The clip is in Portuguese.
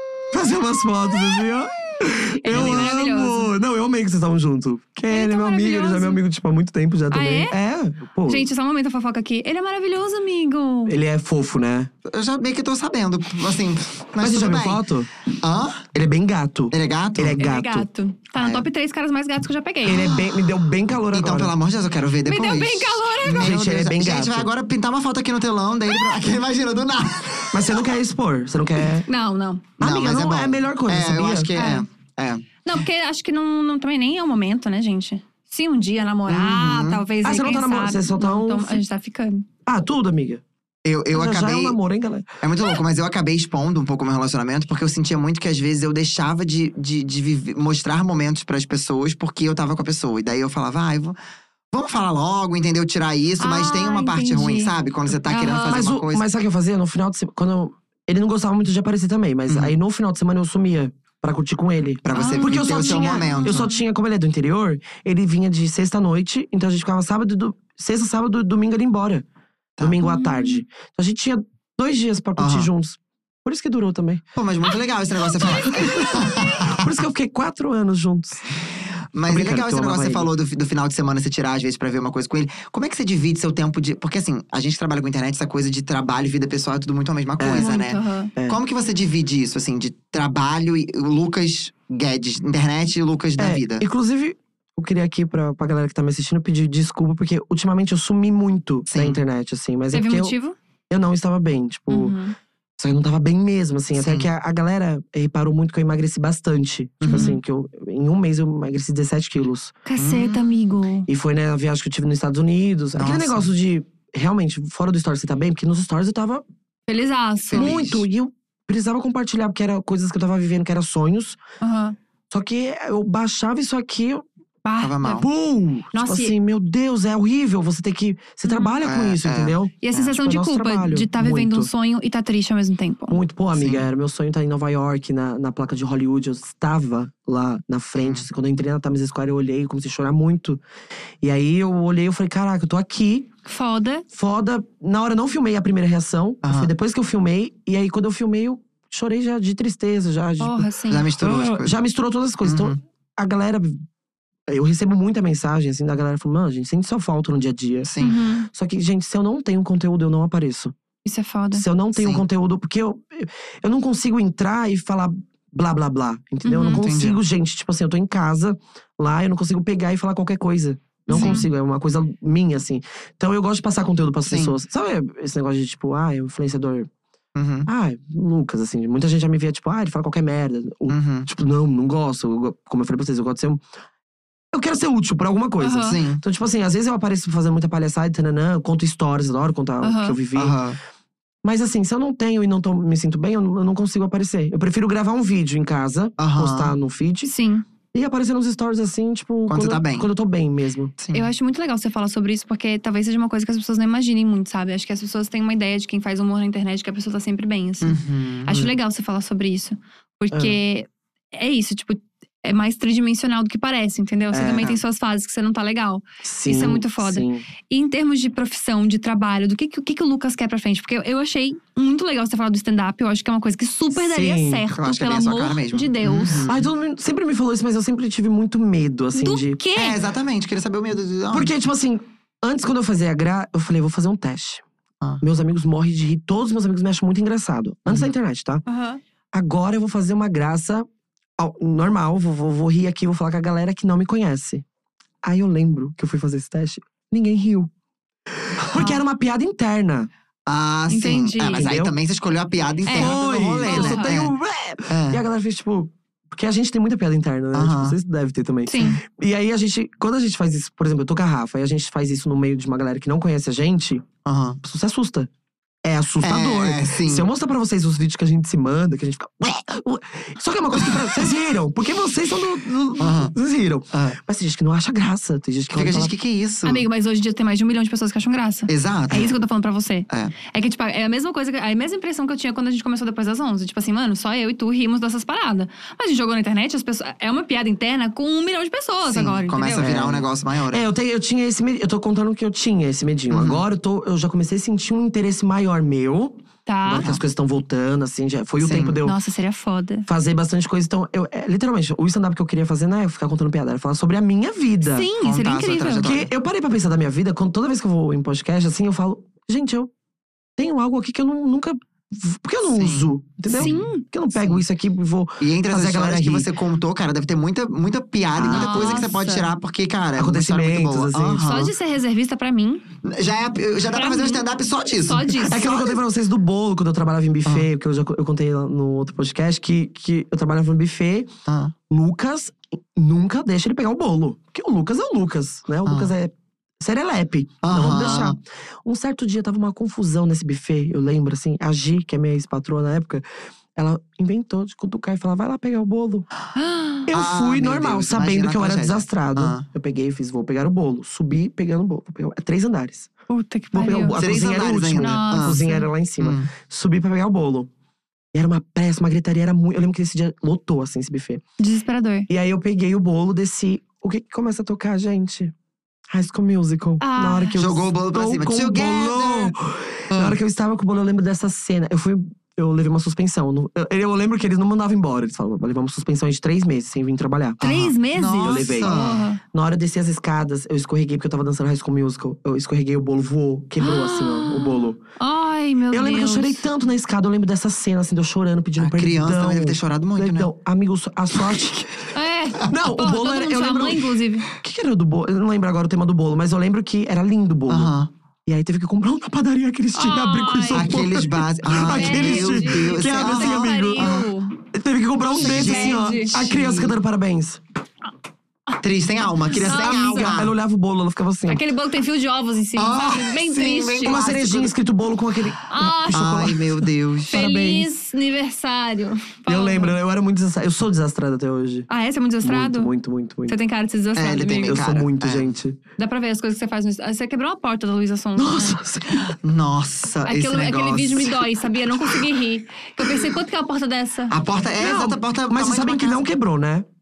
Fazer umas fotos, assim, ó. Ele é eu maravilhoso. amo! Não, eu amei que vocês estavam juntos. Porque Ele ele, tá é meu amigo, ele já é maravilhoso. meu amigo, tipo, há muito tempo Ah, já também. é? pô. Gente, só um momento a fofoca aqui. Ele é maravilhoso, amigo. Ele é fofo, né? Eu já meio que tô sabendo, assim. Mas, Mas você tudo já viu bem. foto? Hã? Ele é bem gato. Ele é gato? Ele é Ele é gato. Ah, gato. Tá no top três caras mais gatos que eu já peguei. Ele é bem, me deu bem calor Então, agora. pelo amor de Deus, eu quero ver Me depois. deu bem calor agora. Meu Gente, ele é Deus, bem Gente, gato. vai agora pintar uma foto aqui no telão, daí ele pra... aqui, imagina, do nada. Mas você não quer expor, você não quer… Não, não. Ah, Amiga, mas não bom. é a melhor coisa, É, eu sabia? acho que é. é. Não, porque acho que não, não- também nem é o momento, né, gente? Se um dia namorar, talvez. Ah, aí, você não quem tá namorando, sabe. você só tá Não, um- então, A gente tá ficando. Ah, tudo, amiga. Eu, eu já, Já é acabei. um namoro, hein, galera? É muito louco, mas eu acabei expondo um pouco meu relacionamento, porque eu sentia muito que às vezes eu deixava de, de, de viver- mostrar momentos pras pessoas porque eu tava com a pessoa. E daí eu falava, ai, vou- vamos falar logo, entendeu? Tirar isso, mas Ah, tem uma parte entendi. ruim, sabe? Quando você tá querendo Aham. fazer Mas, uma o- coisa. mas sabe o que eu fazia? No final de semana, quando eu- Ele não gostava muito de aparecer também, mas Uhum. aí no final de semana eu sumia pra curtir com ele. Pra você Ah. porque Porque eu só o seu tinha- momento. Eu só tinha, como ele é do interior, ele vinha de sexta-noite, então a gente ficava sábado, e do, sexta, sábado e domingo ele ia embora. Tá. Domingo à tarde. Então a gente tinha dois dias pra curtir Aham. juntos. Por isso que durou também. Pô, mas muito legal esse negócio que você falou. Por isso que eu fiquei quatro anos juntos. Mas Tô é brincando, legal que esse negócio eu amava que você ele. falou do, fi- do final de semana você tirar às vezes pra ver uma coisa com ele. Como é que você divide seu tempo de. Porque assim, a gente trabalha com internet, essa coisa de trabalho e vida pessoal é tudo muito a mesma coisa, Muito, né? aham. É. Como que você divide isso, assim, de trabalho e o Lucas Guedes, internet e Lucas da É, vida? Inclusive, eu queria aqui pra, pra galera que tá me assistindo pedir desculpa, porque ultimamente eu sumi muito Sim. na internet, assim. Mas é Teve um porque eu, motivo? eu não estava bem, tipo… Uhum. Só que eu não tava bem mesmo, assim. Até Sim. que a, a galera eh, reparou muito que eu emagreci bastante. Uhum. Tipo assim, que eu, em um mês eu emagreci 17 quilos. Hum. Caceta, amigo. E foi na viagem que eu tive nos Estados Unidos. Aquele Nossa. negócio de, realmente, fora do stories você tá bem? Porque nos stories eu tava Feliz aço. Feliz. muito. E eu precisava compartilhar, porque eram coisas que eu tava vivendo, que eram sonhos. Só que eu baixava isso aqui, eu- Tava mal. pum! Nossa, tipo e- assim, meu Deus, é horrível você ter que… Você trabalha com É, isso, é. entendeu? E a É, sensação tipo, é de nosso culpa trabalho, de estar vivendo um muito. Hum. sonho e tá triste ao mesmo tempo. Muito. Pô, amiga, Sim. era meu sonho estar em Nova York, na, na placa de Hollywood. Eu estava lá na frente. Uhum. Assim, Quando eu entrei na Times Square, eu olhei e comecei a chorar muito. E aí eu olhei e falei: caraca, eu tô aqui, Foda. foda. Na hora eu não filmei a primeira reação. Aham. Foi depois que eu filmei. E aí quando eu filmei, eu chorei já de tristeza, já. de- Tipo, Porra, assim. Já misturou Oh. as Ah, coisas. já misturou todas as coisas. Uhum. Então, a galera. Eu recebo muita mensagem, assim, da galera falando: mano, gente, sente sua falta no dia a dia. Sim. Uhum. Só que, gente, se eu não tenho conteúdo, eu não apareço. Isso é foda. Se eu não tenho Sim. conteúdo, porque eu, eu não consigo entrar e falar blá blá blá, entendeu? eu Uhum. não Entendi. consigo, gente. Tipo assim, eu tô em casa, lá, eu não consigo pegar e falar qualquer coisa. Não Sim. consigo, é uma coisa minha, assim. Então eu gosto de passar conteúdo pras Sim. pessoas. Sabe esse negócio de tipo, ah, é um influenciador. Uhum. Ah, é Lucas, assim. Muita gente já me via, tipo, ah, ele fala qualquer merda. Ou, Uhum. tipo, não, não gosto. Eu go- como eu falei pra vocês, eu gosto de ser um. Eu quero ser útil pra alguma coisa. Aham. Sim. Então, tipo assim, às vezes eu apareço fazendo muita palhaçada, tananã, eu conto histórias, adoro contar o Aham. que eu vivi. Aham. Mas assim, se eu não tenho e não tô- me sinto bem, eu, não- eu não consigo aparecer. Eu prefiro gravar um vídeo em casa, Aham. postar no feed Sim. e aparecer nos stories assim, tipo. Quando, você tá eu- bem. Quando eu tô bem mesmo. Sim. Eu acho muito legal você falar sobre isso, porque talvez seja uma coisa que as pessoas não imaginem muito, sabe? Acho que as pessoas têm uma ideia de quem faz humor na internet que a pessoa tá sempre bem, assim. Uhum. Acho legal você falar sobre isso. Porque é isso, tipo, é mais tridimensional do que parece, entendeu? Você É. também tem suas fases que você não tá legal. Sim, é muito foda. Uhum. Sim. E em termos de profissão, de trabalho, do que, que, o que que o Lucas quer pra frente? Porque eu, eu achei muito legal você falar do stand-up. Eu acho que é uma coisa que super daria Sim, certo, eu acho que é pelo bem a sua cara amor mesmo. de Deus. Uhum. Ai, todo mundo sempre me falou isso, mas eu sempre tive muito medo, assim, Do de. quê? É, exatamente. Queria saber o medo de. onde. Porque, tipo assim, antes quando eu fazia gra, eu falei, vou fazer um teste. Ah. Meus amigos morrem de rir, todos meus amigos me acham muito engraçado. Antes da Uhum. internet, tá? Aham. Agora eu vou fazer uma graça ao- normal, vou, vou, vou rir aqui, vou falar com a galera que não me conhece. Aí eu lembro que eu fui fazer esse teste, ninguém riu. Porque era uma piada interna. Ah, sim. Entendi. É. Ah, mas aí Entendeu? também você escolheu a piada interna do rolê, eu né? só tenho. É. E a galera fez tipo. Porque a gente tem muita piada interna, né? Aham. Tipo, vocês devem ter também. Sim. E aí a gente. Quando a gente faz isso, por exemplo, eu tô com a Rafa, e a gente faz isso no meio de uma galera que não conhece a gente, É. Aham. a pessoa se assusta. É assustador. É, sim. Se eu mostrar pra vocês os vídeos que a gente se manda, que a gente fica. "Ué, ué". Só que é uma coisa que pra... vocês riram. Porque vocês são do. do- Aham. Vocês riram. Ah. Mas tem gente que não acha graça. Tem gente que Fica, olha e gente, fala, o que, que é isso? Amigo, mas hoje em dia tem mais de um milhão de pessoas que acham graça. Exato. É isso que eu tô falando pra você. É. É que, tipo, é a mesma coisa, que- é a mesma impressão que eu tinha quando a gente começou depois das 11. Tipo assim, mano, só eu e tu rimos dessas paradas. Mas a gente jogou na internet, as pessoas. É uma piada interna com um milhão de pessoas Sim, agora. Começa entendeu? a virar um negócio maior. É, eu, tenho, eu tinha Uhum. esse medinho. Eu tô contando que eu tinha esse medinho. Agora eu, tô, eu já comecei a sentir um interesse maior meu. Tá. Agora que as coisas estão voltando, assim, já foi o Sim. tempo de eu Nossa, seria foda. fazer bastante coisa. Então, eu, é, literalmente, o stand-up que eu queria fazer não é ficar contando piada, era falar sobre a minha vida. Sim, Contar seria a sua incrível. trajetória. Porque eu parei pra pensar da minha vida, quando, toda vez que eu vou em podcast, assim, eu falo, gente, eu tenho algo aqui que eu não- nunca. Por que eu não Sim. É uso? Entendeu? Sim. Por que eu não pego isso aqui e vou. E entre as Fazer a galera histórias que rir. você contou, cara, deve ter muita, muita piada e muita coisa que você pode Nossa. tirar, porque, cara, é uma história muito boa. Acontecimentos, assim, Aham. Só de ser reservista pra mim, Já, é, já dá pra Pra fazer um mim, stand-up só disso. só disso. É aquilo que eu contei pra vocês do bolo, quando eu trabalhava em buffet, que eu já co- eu contei lá no outro podcast, que, que eu trabalhava no buffet Ah. Lucas nunca deixa ele pegar o bolo. Porque o Lucas é o Lucas, né? O Ah. Lucas é serelepe. Não Aham. vamos deixar. Um certo dia tava uma confusão nesse buffet, eu lembro, assim. A Gi, que é minha ex-patroa na época, ela inventou de cutucar e falar: vai lá pegar o bolo. Eu Ah, fui meu normal, Deus, imagina sabendo a que eu era tragédia. desastrado. Ah. Eu peguei e fiz: vou pegar o bolo. Subi pegando o bolo. Vou pegar- é três andares. Puta que Vou pegar o pariu. bolo. A Três cozinha era o andares último. ainda. A Nossa. cozinha era lá em cima. Ah, Hum. Subi pra pegar o bolo. E era uma pressa, uma gritaria, era muito. Eu lembro que esse dia lotou, assim, esse buffet. Desesperador. E aí eu peguei o bolo, desci. O que que começa a tocar, gente? High School Musical. Ah. Na hora que eu Jogou o bolo pra estou cima. com o Together! Ah. bolo. Na hora que eu estava com o bolo, eu lembro dessa cena. Eu fui… Eu levei uma suspensão. No- Eu, eu lembro que eles não mandavam embora. Eles falavam, vai levar uma suspensão de três meses sem vir trabalhar. Três meses? Nossa. Eu levei. Porra. Na hora eu desci as escadas, eu escorreguei. Porque eu tava dançando High School Musical. Eu escorreguei, o bolo voou. Quebrou, assim, ó, o bolo. Ai, meu Deus. eu lembro que eu chorei tanto na escada. Eu lembro dessa cena, assim, de eu chorando, pedindo A perdão. criança também deve ter chorado muito, né? Perdão. Amigo, so- a sorte… É. Não, Porra, o bolo todo era… mundo Eu sua lembro… mãe, inclusive. O que, que era do bolo? Eu não lembro agora o tema do bolo, mas eu lembro que era lindo o bolo. Aham. E aí teve que comprar uma padaria que eles tinham Ai. abrir com isso. um Aqueles bases. Ah, Aqueles meu de- Deus. que Você- abre assim, Ah. Puta que amigo. pariu. Teve que comprar um Nossa, desse, assim, ó. gente. A criança cantando parabéns. Atriz sem alma, queria sem Amiga, alma. Ela olhava o bolo, ela ficava assim. Aquele bolo que tem fio de ovos em cima, Ah, sabe? Bem sim, bem triste. Uma clássico. cerejinha escrito bolo com aquele. Ah, Ai, meu Deus. feliz aniversário. eu Paulo. lembro, eu era muito desastrado. Eu sou desastrado até hoje. Ah, é? Você é muito desastrado? Muito, muito, muito, muito. Você tá tem cara de ser desastrado, É, ele tem amigo. Eu cara, sou muito, é. gente. Dá pra ver as coisas que você faz. No... Ah, Você quebrou a porta da Luísa Sonza. né? Nossa, você- Nossa, esse Aquilo, negócio. aquele vídeo me dói, sabia? Eu não consegui rir. Que eu pensei, quanto que é uma porta dessa? A porta é Não, exata, a porta. Mas tamanho vocês de sabem uma que casa. não quebrou, né?